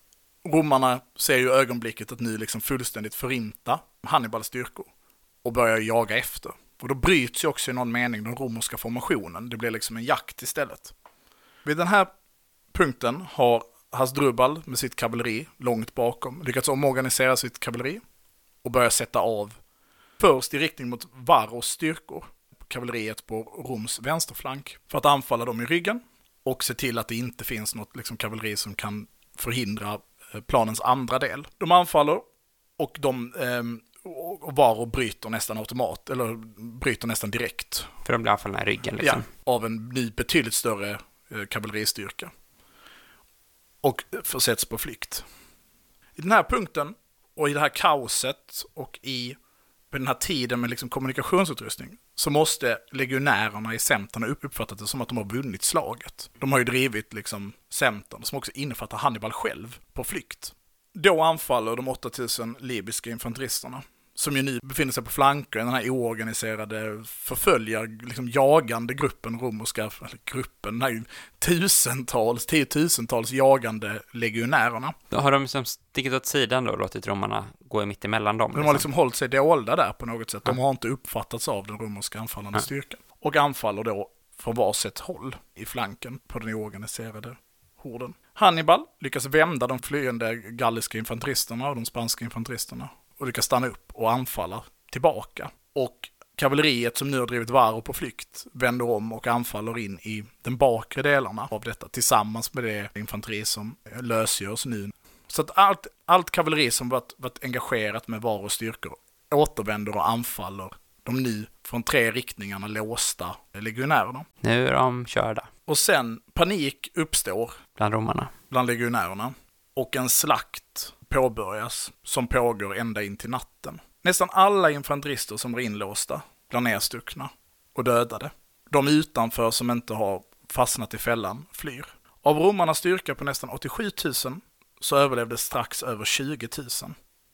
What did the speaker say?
romarna ser ju ögonblicket att nu liksom fullständigt förinta Hannibals styrkor och börjar jaga efter. Och då bryts ju också i någon mening den romerska formationen. Det blir liksom en jakt istället. Vid den här punkten har Hasdrubal med sitt kavalleri långt bakom lyckats omorganisera sitt kavalleri och börja sätta av först i riktning mot Varros styrkor, kavalleriet på Roms vänsterflank, för att anfalla dem i ryggen och se till att det inte finns något liksom, kavalleri som kan förhindra planens andra del. De anfaller och de ehm, och bryter nästan automat, eller bryter nästan direkt För de blir anfallna i ryggen liksom. Ja, av en ny betydligt större eh, kavalleristyrka. Och försätts på flykt. I den här punkten och i det här kaoset och i den här tiden med liksom kommunikationsutrustning så måste legionärerna i centern ha uppfattat det som att de har vunnit slaget. De har ju drivit liksom centern, som också innefattar Hannibal själv, på flykt. Då anfaller de 8000 libyska infanteristerna, som ju nu befinner sig på flanker i den här oorganiserade förföljar, liksom jagande gruppen romerska, eller gruppen, den här tusentals, tiotusentals jagande legionärerna. Då har de liksom stickit åt sidan då och låtit romarna gå mitt emellan dem. De har liksom hållit sig dolda där på något sätt. De har inte uppfattats av den romerska anfallande Ja. styrkan. Och anfaller då från varsitt håll i flanken på den oorganiserade horden. Hannibal lyckas vända de flyende galliska infanteristerna och de spanska infanteristerna och lyckas stanna upp och anfalla tillbaka. Och kavalleriet som nu har drivit Varro på flykt vänder om och anfaller in i den bakre delarna av detta tillsammans med det infanteri som lösgörs nu. Så att allt, allt kavalleri som varit, varit engagerat med Varros styrkor återvänder och anfaller de nu från tre riktningarna låsta legionärerna. Nu är de körda Och sen panik uppstår bland romarna. bland legionärerna och en slakt påbörjas, som pågår ända in till natten. Nästan alla infanterister som var inlåsta blir nedstuckna och dödade. De utanför som inte har fastnat i fällan flyr. Av romarnas styrka på nästan 87 000 så överlevde strax över 20 000.